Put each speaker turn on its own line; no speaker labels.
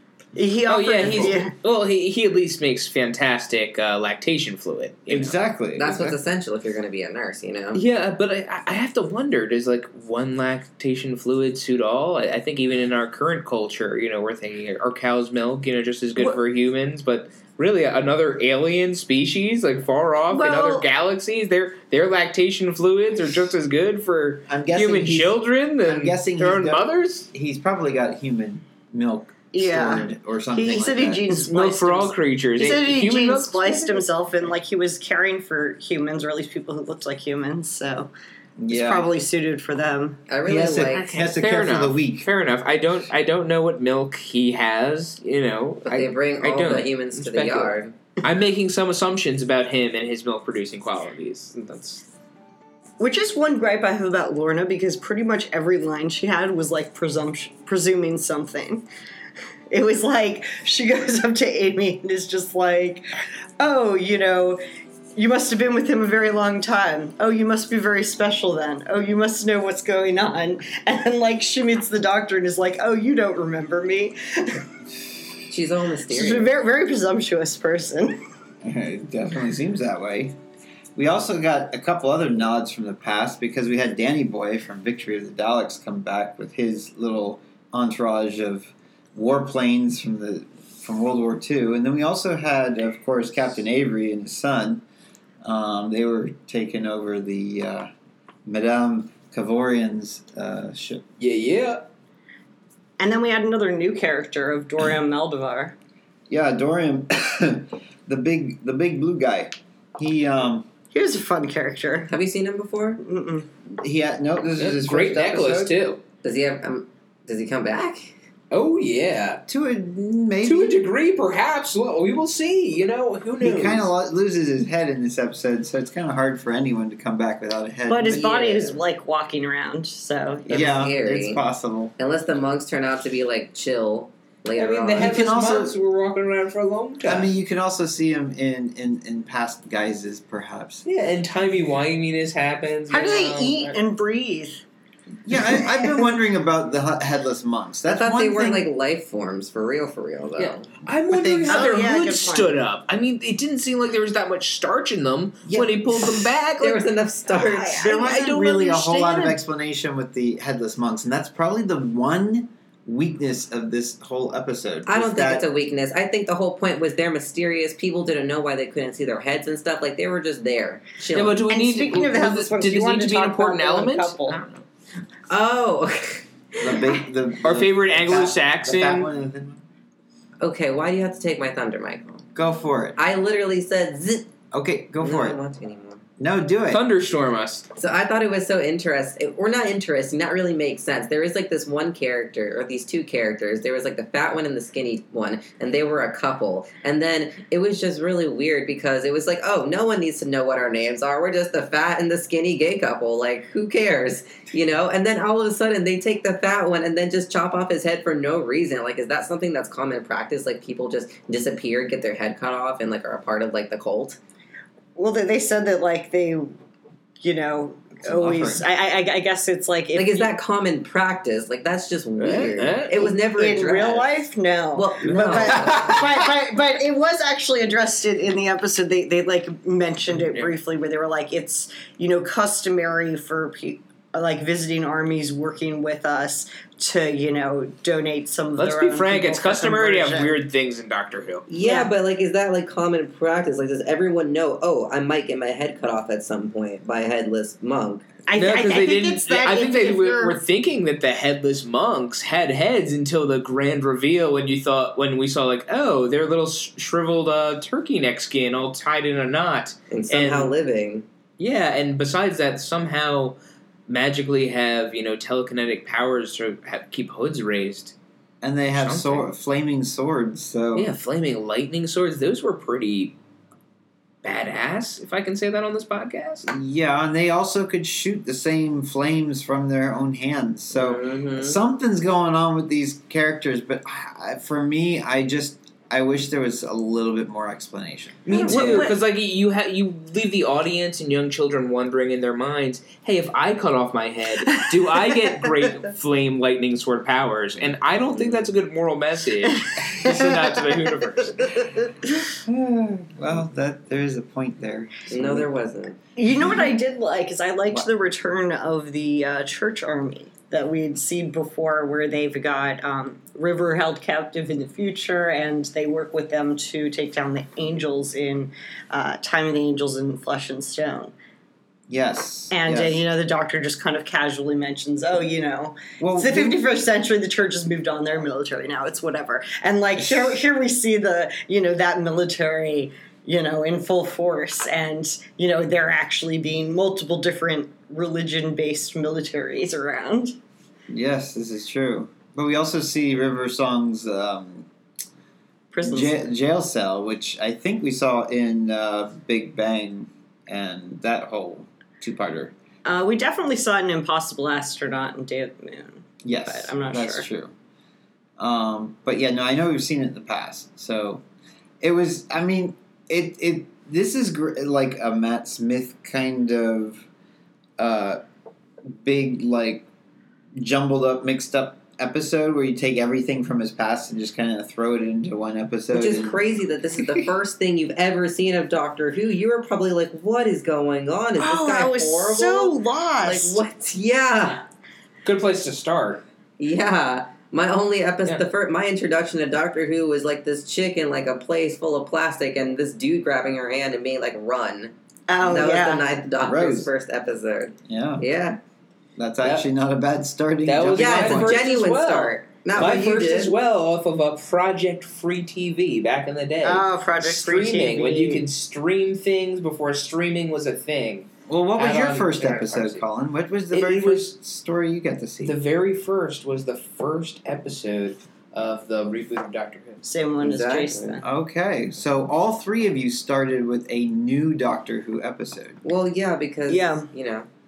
He
Oh
offered
yeah,
to
he's
be-
well. He, he at least makes fantastic uh, lactation fluid. you know.
Exactly.
That's what's essential if you're going to be a nurse, you know?
Yeah, but I, I have to wonder: does like one lactation fluid suit all? I, I think even in our current culture, you know, we're thinking are cows' milk, you know, just as good
Well-
for humans, but really uh, another alien species, like far off in
Well-
other galaxies, their their lactation fluids are just as good for
I'm guessing
human
he's-
children than
I'm guessing
their
he's
own
got-
mothers.
he's probably got human milk
Yeah.
stored or something.
he, he said
like
he
that.
gene
Milk
spliced
for all
himself.
creatures.
He said
Eh,
he
human
gene
milk-
spliced himself and like he was caring for humans or at least people who looked like humans, so
yeah.
it's probably suited for them.
I
he
really
has to,
like
he has to
Fair
care
enough.
for the weak.
Fair enough. I don't. I don't know what milk he has. You know,
they
I,
bring
I
all
don't.
the humans to the
Speculate.
yard.
I'm making some assumptions about him and his milk producing qualities. That's
Which is one gripe I have about Lorna because pretty much every line she had was like presumption, presuming something. It was like she goes up to Amy and is just like, "Oh, you know, you must have been with him a very long time. Oh, you must be very special then. Oh, you must know what's going on." And then like she meets the doctor and is like, "Oh, you don't remember me."
She's all
She's a
mysterious.
very very presumptuous person.
It definitely seems that way. We also got a couple other nods from the past because we had Danny Boy from Victory of the Daleks come back with his little entourage of warplanes from the from World War II, and then we also had, of course, Captain Avery and his son. Um, they were taking over the uh, Madame Cavorian's uh, ship.
yeah, yeah.
And then we had another new character of Dorian Maldivar.
Yeah, Dorian, the big the big blue guy. He um,
He was a fun character.
Have you seen him before?
Mm-mm.
he had no. This is his
great
first
necklace
episode.
too.
Does he have? Um, does he come back?
Oh yeah,
To a maybe
to a degree, perhaps. Well, we will see. You know, who knows?
He kind of lo- loses his head in this episode, so it's kind of hard for anyone to come back without a head.
But his
Yeah.
body is like walking around, so
That's
yeah,
scary.
it's possible.
Unless the monks turn out to be like uh, chill
I
later
mean,
on.
the
head-
headless
also-
monks were walking around for a long time.
I mean, you can also see him in in, in past guises, perhaps.
yeah, and timey wimeyness happens.
how
you
do they
know.
eat and breathe?
Yeah, I, I've been wondering about the he- headless monks.
I
That's
thought
one
they were
thing.
like life forms for real, for real though.
Yeah. I'm
But
wondering
they-
how their
Oh, yeah, good
hoods
point.
stood up. I mean, it didn't seem like there was that much starch in them
Yeah.
when he pulled them back.
There
Like,
was enough
I-
starch.
there
I
wasn't
don't
really a whole lot of
understand.
explanation with the headless monks, and that's probably the one weakness of this whole episode.
I
was
don't think
that
it's a weakness. I think the whole point was they're mysterious. People didn't know why they couldn't see their heads and stuff. Like they were just there.
Yeah,
Chilling.
but do we
And
need?
speaking of the
was
headless
it-
monks,
did
you
this
wanted
need to
to
be an
talk about
important
the one
element?
couple.
I don't know.
oh,
the big, the,
Our
the-
favorite
the fat-
Anglo-Saxon-
the fat one and the thin one.
okay. Why do you have to take my thunder, Michael?
Go for it.
I literally said, Zit.
Okay, go
No,
for
I don't
it.
want to anymore.
No, do it.
Thunderstorm us.
So I thought it was so interesting, or not interesting, not really makes sense. There is like this one character, or these two characters. There was like the fat one and the skinny one, and they were a couple. And then it was just really weird because it was like, oh, no one needs to know what our names are. We're just the fat and the skinny gay couple. Like, who cares, you know? And then all of a sudden, they take the fat one and then just chop off his head for no reason. Like, is that something that's common practice? Like, people just disappear, get their head cut off, and like are a part of like the cult.
Well, they, they said that like they, you know,
It's an
always. I,
offering.
I I- I guess it's like if
like, is
you- Uh,
that common practice? Like, that's just weird.
eh.
It was never
in
addressed.
real life? No.
Well, no.
but, but, but but it was actually addressed in, in the episode. They, they like mentioned it
Yeah.
briefly, where they were like, it's you know customary for pe- like visiting armies working with us to you know donate some. Of
Let's
their
be
own
frank.
people
It's
for
customary to have
conversion.
weird things in Doctor Who.
yeah, but like, is that like common practice? Like, does everyone know? Oh, I might get my head cut off at some point by a headless monk.
I,
No,
I, I
because they
think
didn't.
it's that.
I think
if-
they
if
were,
you're-
were thinking that the headless monks had heads until the grand reveal. When you thought, when we saw, like, oh, their little sh- shriveled uh, turkey neck skin all tied in a knot.
And somehow
And-
living.
Yeah, and besides that, somehow magically have you know telekinetic powers to ha keep hoods raised.
And they have
Something.
Oh.
sword, flaming swords, so
Yeah, flaming lightning swords. Those were pretty badass, if I can say that on this podcast.
Yeah, and they also could shoot the same flames from their own hands. So
Mhm.
something's going on with these characters, but I, for me, I just I wish there was a little bit more explanation.
Me
Yeah, what-
too,
what-
because like you ha- you leave the audience and young children wondering in their minds, hey, if I cut off my head, do I get great flame, lightning, sword powers? And I don't think that's a good moral message. to send out to the
well, that there is a point there.
No, there wasn't.
You know what I did like is I
Mm-hmm.
liked
What?
the return of the uh, church army that we'd seen before, where they've got um, River held captive in the future, and they work with them to take down the angels in uh, Time of the Angels in Flesh and Stone.
Yes,
And uh,
yes.
you know, the doctor just kind of casually mentions, "Oh, you know,
well,
it's the
didn't-
51st century. The church has moved on. They're military now. It's whatever." And like here, here we see the you know that military you know in full force, and you know there actually being multiple different religion-based militaries around.
Yes, this is true. But we also see River Song's um,
Prisons.
ja- jail cell, which I think we saw in uh, Big Bang and that whole two-parter.
uh, we definitely saw an impossible astronaut in Day of the Moon.
Yes,
But I'm not
that's
sure.
true. Um, but yeah, no, I know we've seen it in the past. So it was. I mean, it it this is gr- like a Matt Smith kind of uh, big like jumbled up, mixed up episode where you take everything from his past and just kind of throw it into one episode.
Which is
and-
crazy that this is the first thing you've ever seen of Doctor Who. You were probably like, "What is going on? Is
oh,
this guy
I was
horrible?"
so
like,
lost.
what? Yeah,
Good place to start.
yeah. My only episode,
Yeah.
the first, my introduction to Doctor Who was like this chick in like a place full of plastic, and this dude grabbing her hand and being like, "Run."
Oh
that
yeah.
was the ninth Doctor's
Rose.
first episode.
Yeah,
Yeah,
that's
That-
actually not a bad starting.
That was
jumping
yeah.
my
It's
off
a
point.
first as
genuine
well.
start. Not
My
what you
first
did.
as well off of a Project Free TV back in the day.
Ah,
Oh, Project Free
streaming when
TV.
you can stream things before streaming was a thing.
Well, what was
Add
your
on
first
there,
episode,
Parsi.
Colin? What was the
It-
very
it was-
first story you got to see?
The very first was the first episode of the reboot of Doctor Who.
Same one
Exactly.
as Jason.
Okay, so all three of you started with a new Doctor Who episode.
Well, yeah, because
Yeah.
you know,